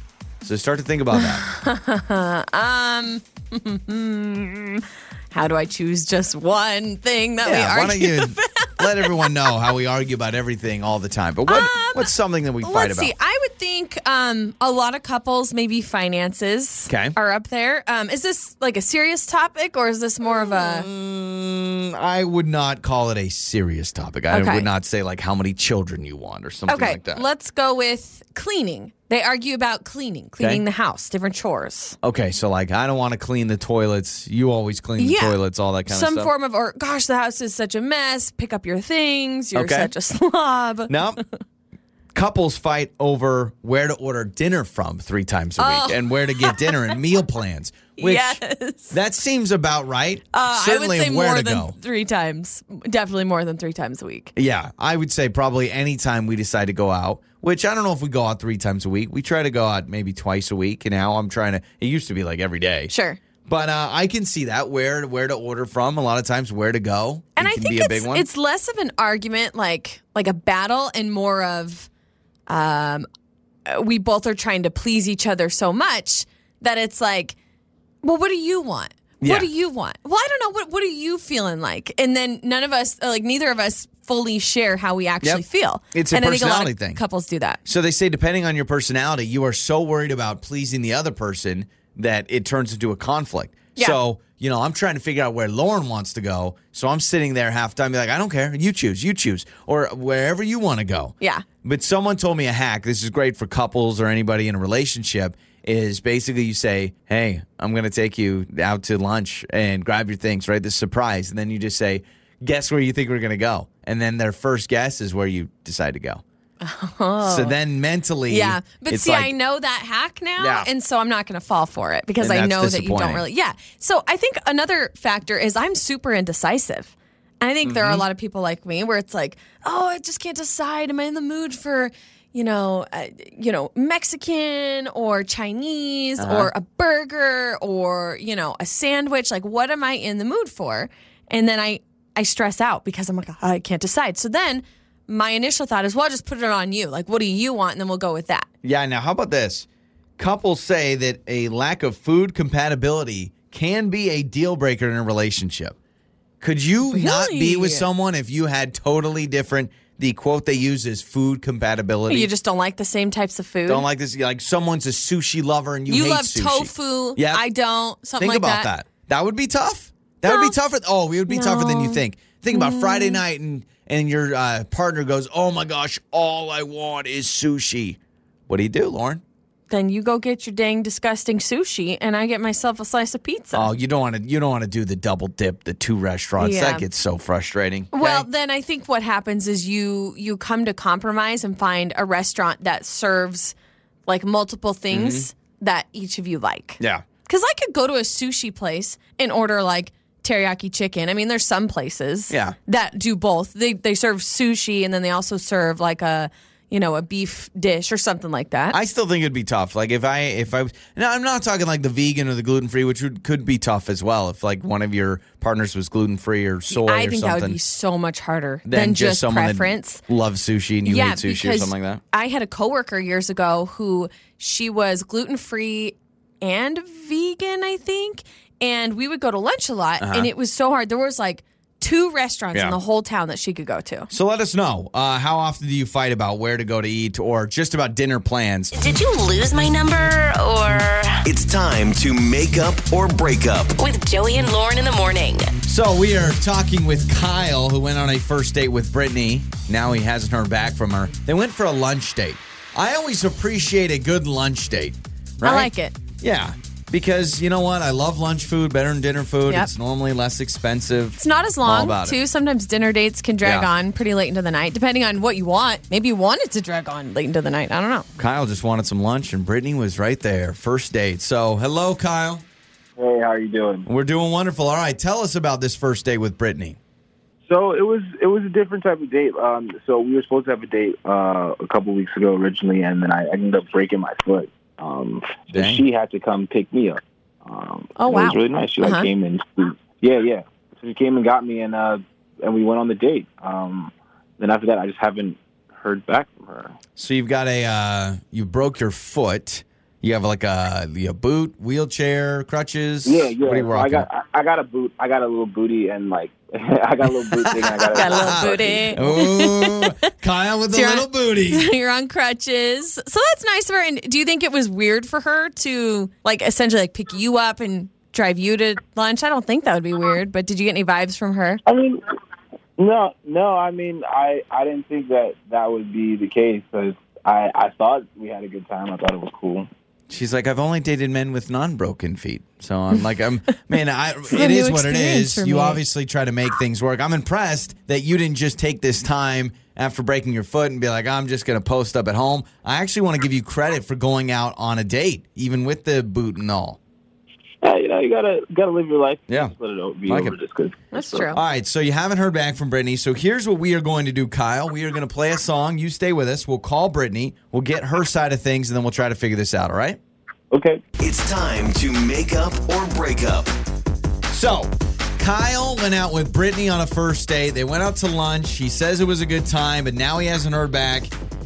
So start to think about that. How do I choose just one thing that yeah, we why argue? don't you let everyone know how we argue about everything all the time? But what, what's something that we fight Let's about? see. I would think um, a lot of couples, maybe finances, Okay. are up there. Um, is this like a serious topic, or is this more of a? Mm, I would not call it a serious topic. I Okay. would not say like how many children you want or something Okay, like that. let's go with cleaning. They argue about cleaning, cleaning the house, different chores. okay, so like I don't want to clean the toilets. You always clean the Yeah. toilets, all that kind Some of stuff. Some form of, or gosh, the house is such a mess. Pick up your things. You're Okay. such a slob. No. Couples fight over where to order dinner from three times a week and where to get dinner and meal plans. Which Oh. yes. that seems about right. Uh, Certainly I would say where more to than go. three times. Definitely more than three times a week. Yeah, I would say probably anytime we decide to go out, which I don't know if we go out three times a week. We try to go out maybe twice a week. And now I'm trying to, it used to be like every day. Sure. But uh, I can see that where where to order from. A lot of times, where to go. And I can think be a it's, big one. it's less of an argument, like like a battle, and more of um, we both are trying to please each other so much that it's like, well, what do you want? Yeah. What do you want? Well, I don't know. What What are you feeling like? And then none of us, like neither of us, fully share how we actually Yep. feel. It's a and I think a lot personality of thing. Couples do that. so they say, depending on your personality, you are so worried about pleasing the other person that it turns into a conflict. Yeah. So, you know, I'm trying to figure out where Lauren wants to go. So I'm sitting there half time, be like, I don't care. You choose, you choose, or wherever you want to go. Yeah. But someone told me a hack. This is great for couples or anybody in a relationship. Is basically you say, "Hey, I'm going to take you out to lunch and grab your things, right? This surprise." And then you just say, "Guess where you think we're going to go?" And then their first guess is where you decide to go. So then mentally, Oh. Yeah, but it's see, like, I know that hack now, Yeah. and so I'm not going to fall for it because And I know that you don't really. Yeah. So I think another factor is I'm super indecisive. And I think there are a Mm-hmm. lot of people like me where it's like, oh, I just can't decide. Am I in the mood for, you know, uh, you know, Mexican or Chinese Uh-huh. or a burger or you know a sandwich? Like, what am I in the mood for? And then I I stress out because I'm like, I can't decide. So then my initial thought is, well, I'll just put it on you. Like, what do you want? And then we'll go with that. Yeah, now how about this? Couples say that a lack of food compatibility can be a deal breaker in a relationship. Could you not be with someone if you had totally different the quote they use is food compatibility? You just don't like the same types of food. don't like this like someone's a sushi lover and you, You hate love sushi. tofu. Yeah. I don't. Something Think like about that. that. would be tough. That would No. be tougher. Oh, it would be tougher than you think. Think about Friday night and and your uh, partner goes, "Oh my gosh, all I want is sushi." What do you do, Lauren? Then you go get your dang disgusting sushi, and I get myself a slice of pizza. Oh, you don't want to. You don't want to do the double dip, the two restaurants. Yeah. That gets so frustrating. Well, Okay? then I think what happens is you you come to compromise and find a restaurant that serves like multiple things that each of you like. Mm-hmm. yeah, Because I could go to a sushi place and order like teriyaki chicken. I mean, there's some places Yeah. that do both. They they serve sushi and then they also serve like a you know a beef dish or something like that. I still think it'd be tough. Like if I if I now I'm not talking like the vegan or the gluten free, which would, could be tough as well. If like one of your partners was gluten free or soy I or think that something, would be so much harder than than just, someone preference. that loves sushi and you yeah, hate sushi or because something like that. I had a coworker years ago who she was gluten free and vegan, I think. And we would go to lunch a lot, Uh-huh. and it was so hard. There was like two restaurants Yeah. in the whole town that she could go to. So let us know. Uh, how often do you fight about where to go to eat or just about dinner plans? Did you lose my number or It's time to make up or break up. with Joey and Lauren in the morning? So we are talking with Kyle, who went on a first date with Brittany. Now he hasn't heard back from her. They went for a lunch date. I always appreciate a good lunch date. Right? I like it. Yeah. Because you know what? I love lunch food better than dinner food. Yep. It's normally less expensive. It's not as long, about it. too. Sometimes dinner dates can drag Yeah. on pretty late into the night, depending on what you want. Maybe you want it to drag on late into the night. I don't know. Kyle just wanted some lunch, and Brittany was right there. First date. So, hello, Kyle. Hey, how are you doing? We're doing wonderful. All right, tell us about this first date with Brittany. So it was it was a different type of date. Um, so we were supposed to have a date uh, a couple weeks ago originally, and then I ended up breaking my foot. Um, so Dang. she had to come pick me up. Um, Oh, and It was really nice. She like Uh-huh. came and yeah, yeah. So she came and got me, and uh, and we went on the date. Um, then after that, I just haven't heard back from her. So you've got a uh, you broke your foot. You have like a, a boot, wheelchair, crutches. Yeah, yeah. What are you So I got I, I got a boot. I got a little booty, and like I got a little booty. I got, Got a little booty. Ooh, Kyle with the So you're little on- booty. You're on crutches. So that's nice of her. And do you think it was weird for her to like essentially like pick you up and drive you to lunch? I don't think that would be weird, but did you get any vibes from her? I mean, no, no. I mean, I I didn't think that that would be the case because I I thought we had a good time. I thought it was cool. She's like, I've only dated men with non-broken feet, so I'm like, I'm man, I, it is what it is. You me. obviously try to make things work. I'm impressed that you didn't just take this time after breaking your foot and be like, I'm just gonna post up at home. I actually want to give you credit for going out on a date, even with the boot and all. Yeah, you know, you gotta gotta live your life. Yeah. Just let it o- be Like over it. just because. That's true. All right, so you haven't heard back from Brittany. So here's what we are going to do, Kyle. We are going to play a song. You stay with us. We'll call Brittany. We'll get her side of things, and then we'll try to figure this out. All right? Okay. It's time to make up or break up. So Kyle went out with Brittany on a first date. They went out to lunch. He says it was a good time, but now he hasn't heard back.